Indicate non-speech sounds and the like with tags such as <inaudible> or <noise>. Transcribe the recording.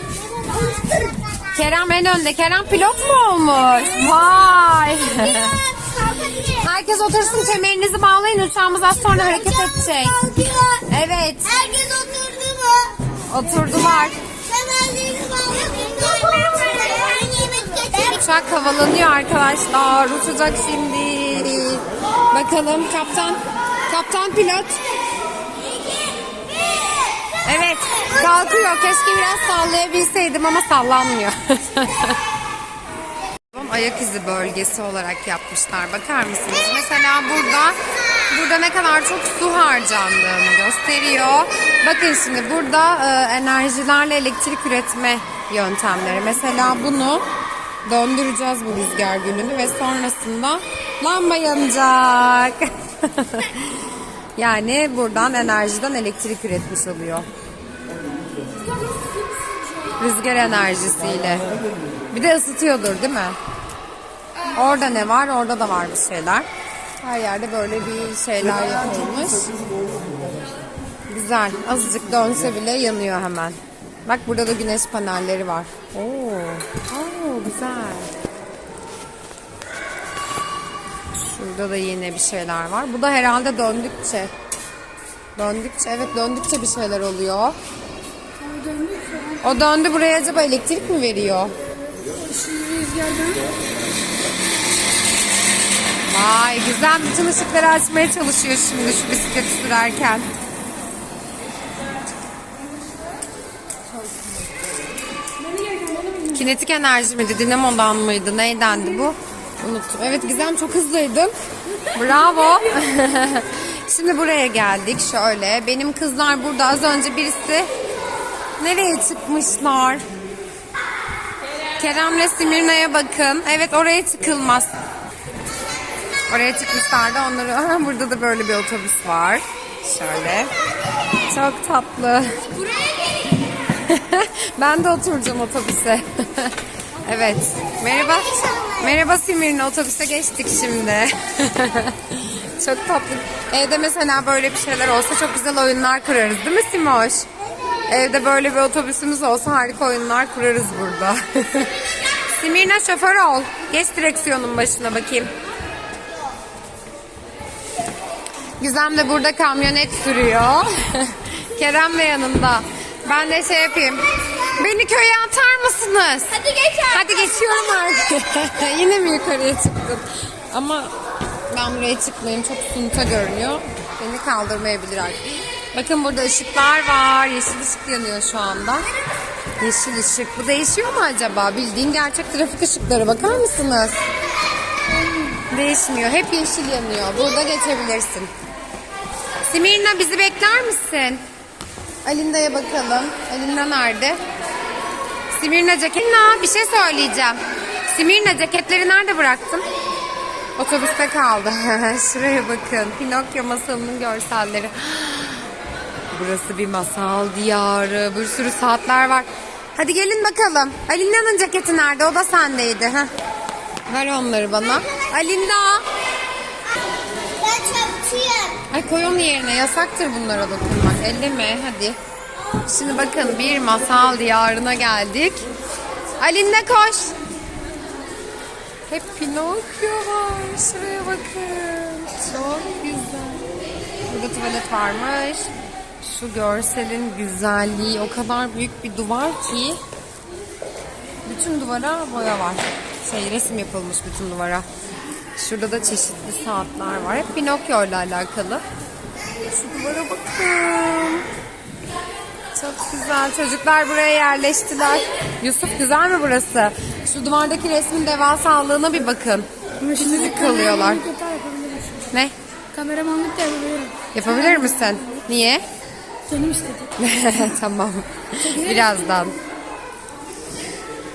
Kerem en önde. Kerem pilot mu olmuş? Vay. Herkes otursun kemerinizi bağlayın. Uçağımız az sonra hareket edecek. Evet. Herkes oturdu mu? Oturdular. Uçak havalanıyor arkadaşlar. Uçacak şimdi. Bakalım kaptan. Kaptan pilot. Evet kalkıyor. Keşke biraz sallayabilseydim ama sallanmıyor. <laughs> Ayak izi bölgesi olarak yapmışlar. Bakar mısınız? Mesela burada burada ne kadar çok su harcandığını gösteriyor. Bakın şimdi burada e, enerjilerle elektrik üretme yöntemleri. Mesela bunu döndüreceğiz bu rüzgar gülünü ve sonrasında lamba yanacak. <laughs> yani buradan enerjiden elektrik üretmiş oluyor. Rüzgar enerjisiyle. Bir de ısıtıyordur değil mi? Orada ne var? Orada da var bir şeyler. Her yerde böyle bir şeyler yapılmış. Güzel. Azıcık dönse bile yanıyor hemen. Bak burada da güneş panelleri var. Oo, Oo güzel. Şurada da yine bir şeyler var. Bu da herhalde döndükçe Döndükçe evet döndükçe bir şeyler oluyor. O döndü buraya acaba elektrik mi veriyor? Vay güzel bütün ışıkları açmaya çalışıyor şimdi şu bisikleti sürerken. Kinetik enerji miydi, dinamodan mıydı, neydendi bu? Unuttum. Evet Gizem çok hızlıydın. Bravo. <laughs> Şimdi buraya geldik şöyle. Benim kızlar burada az önce birisi nereye çıkmışlar? Kerem'le Simirna'ya bakın. Evet oraya çıkılmaz. Oraya çıkmışlardı onları. <laughs> Aha, burada da böyle bir otobüs var. Şöyle. Çok tatlı. <laughs> ben de oturacağım otobüse. Evet. Merhaba. Merhaba Simirna otobüse geçtik şimdi. <laughs> çok tatlı. Evde mesela böyle bir şeyler olsa çok güzel oyunlar kurarız değil mi Simoş? Evde böyle bir otobüsümüz olsa harika oyunlar kurarız burada. <laughs> Simirna şoför ol. Geç direksiyonun başına bakayım. Gizem de burada kamyonet sürüyor. <laughs> Kerem de yanında. Ben de şey yapayım. Beni köye atar mısınız? Hadi geç Hadi geçiyorum artık. <laughs> Yine mi yukarıya çıktım? Ama ben buraya çıkmayayım. Çok sunta görünüyor. Beni kaldırmayabilir artık. Bakın burada ışıklar var. Yeşil ışık yanıyor şu anda. Yeşil ışık. Bu değişiyor mu acaba? Bildiğin gerçek trafik ışıkları. Bakar mısınız? Değişmiyor. Hep yeşil yanıyor. Burada geçebilirsin. Simirna bizi bekler misin? Alinda'ya bakalım. Alinda nerede? Simirna ceket. Simirna bir şey söyleyeceğim. Simirna ceketleri nerede bıraktın? Otobüste kaldı. <laughs> Şuraya bakın. Pinokyo masalının görselleri. Burası bir masal diyarı. Bir sürü saatler var. Hadi gelin bakalım. Alinda'nın ceketi nerede? O da sendeydi. Heh. Ver onları bana. Alinda. Ben çabukçuyum. Ay koy onu yerine. Yasaktır bunlara dokunmak. Elleme hadi. Şimdi bakın bir masal diyarına geldik. Alinda koş. Hep Pinokyo var. Şuraya bakın. Çok güzel. Burada tuvalet varmış. Şu görselin güzelliği o kadar büyük bir duvar ki bütün duvara boya var. Şey resim yapılmış bütün duvara. Şurada da çeşitli saatler var. Hep Pinokyo ile alakalı. Şu duvara bakın. Çok güzel. Çocuklar buraya yerleştiler. Yusuf güzel mi burası? Şu duvardaki resmin devasalığına bir bakın. Küçücük kalıyorlar. Ne? Kameramanlık da yapabilirim. Yapabilir misin? Niye? Canım istedi. <laughs> tamam. Birazdan.